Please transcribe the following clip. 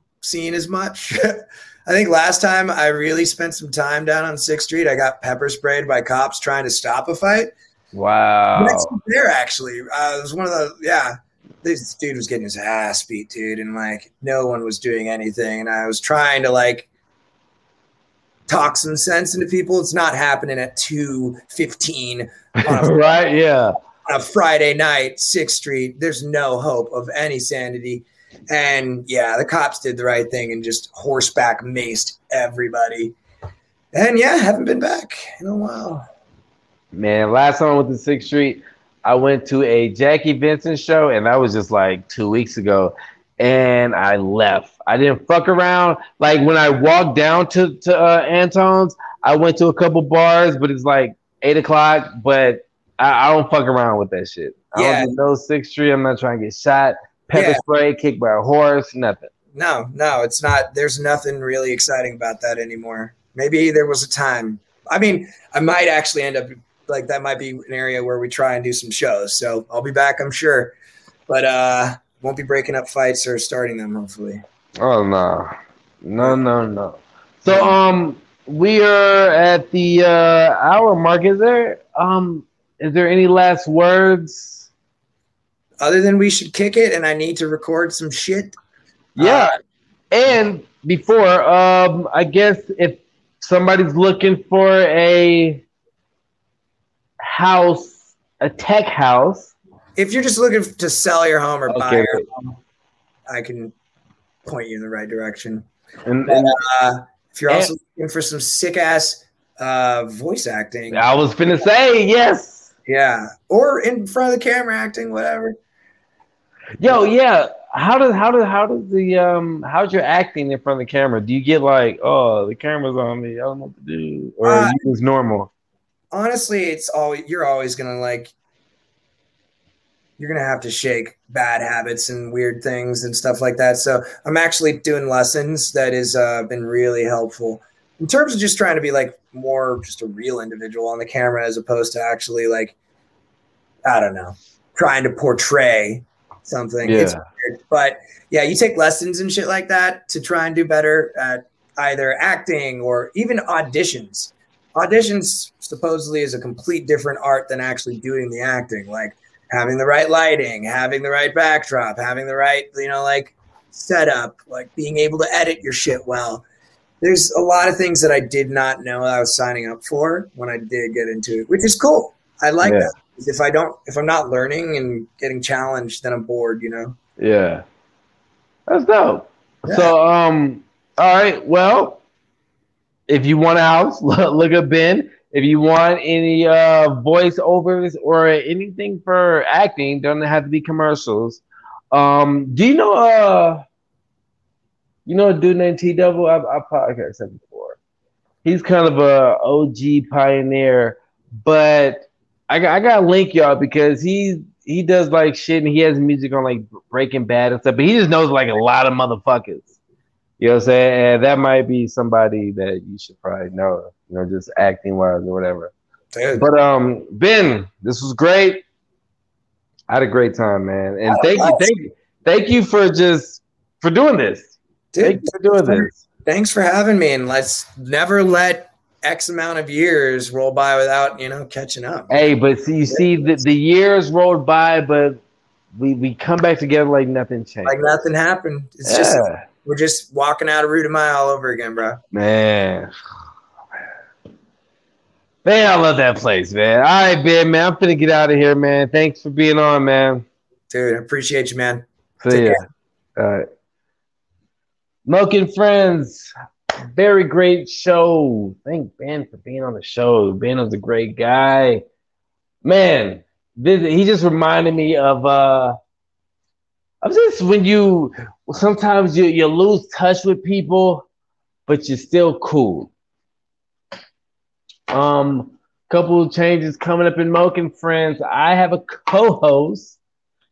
scene as much. I think last time I really spent some time down on Sixth Street, I got pepper sprayed by cops trying to stop a fight. Wow. There actually, uh, it was one of the yeah. This dude was getting his ass beat, dude, and like no one was doing anything, and I was trying to like talk some sense into people. It's not happening at two fifteen, right? Yeah, on a Friday night, Sixth Street. There's no hope of any sanity. And yeah, the cops did the right thing and just horseback maced everybody. And yeah, haven't been back in a while. Man, last time I went to Sixth Street, I went to a Jackie Venson show, and that was just like two weeks ago. And I left. I didn't fuck around. Like when I walked down to to uh, Antone's, I went to a couple bars, but it's like eight o'clock. But I, I don't fuck around with that shit. I yeah. don't do no Sixth Street. I'm not trying to get shot pepper yeah. spray, kicked by a horse, nothing. No, no, it's not. There's nothing really exciting about that anymore. Maybe there was a time. I mean, I might actually end up like that might be an area where we try and do some shows. So I'll be back, I'm sure. But uh won't be breaking up fights or starting them, hopefully. Oh no. No, no, no. So um we are at the uh hour mark. Is there um is there any last words other than we should kick it and I need to record some shit. Yeah. Uh, and before, um, I guess if somebody's looking for a house, a tech house. If you're just looking to sell your home or okay. buy your home, I can point you in the right direction. And, and uh, if you're also looking for some sick ass uh, voice acting, I was gonna say yes. Yeah, or in front of the camera acting, whatever. Yo, yeah. How does how does how does the um how's your acting in front of the camera? Do you get like, oh, the camera's on me, I don't know what to do, or uh, is normal? Honestly, it's all you're always gonna like. You're gonna have to shake bad habits and weird things and stuff like that. So I'm actually doing lessons that has uh, been really helpful in terms of just trying to be like more just a real individual on the camera as opposed to actually like I don't know trying to portray something. Yeah. It's weird. But yeah, you take lessons and shit like that to try and do better at either acting or even auditions. Auditions supposedly is a complete different art than actually doing the acting, like having the right lighting, having the right backdrop, having the right, you know, like setup, like being able to edit your shit well. There's a lot of things that I did not know I was signing up for when I did get into it, which is cool. I like yeah. that if I don't, if I'm not learning and getting challenged, then I'm bored, you know? Yeah. That's dope. Yeah. So, um, all right. Well, if you want a house, look up Ben. If you want any uh voiceovers or anything for acting, doesn't have to be commercials. Um, do you know uh you know a dude named T Double? I I podcast before. He's kind of a OG pioneer, but I got I gotta link y'all because he he does like shit and he has music on like Breaking Bad and stuff, but he just knows like a lot of motherfuckers. You know what I'm saying? And that might be somebody that you should probably know, you know, just acting wise or whatever. Dude. But um, Ben, this was great. I had a great time, man. And thank you, thank you, thank you for just for doing this. Dude, thank you for doing this. Thanks for having me, and let's never let X amount of years roll by without you know catching up. Hey, but see, you see the, the years rolled by, but we we come back together like nothing changed, like nothing happened. It's yeah. just we're just walking out of Ruta Maya all over again, bro. Man. Man, I love that place, man. All right, Ben, man. I'm finna get out of here, man. Thanks for being on, man. Dude, I appreciate you, man. See ya. All right. Milking friends very great show. Thank Ben for being on the show. Ben was a great guy. Man, he just reminded me of uh of just when you sometimes you, you lose touch with people, but you're still cool. Um, couple changes coming up in Moken Friends. I have a co-host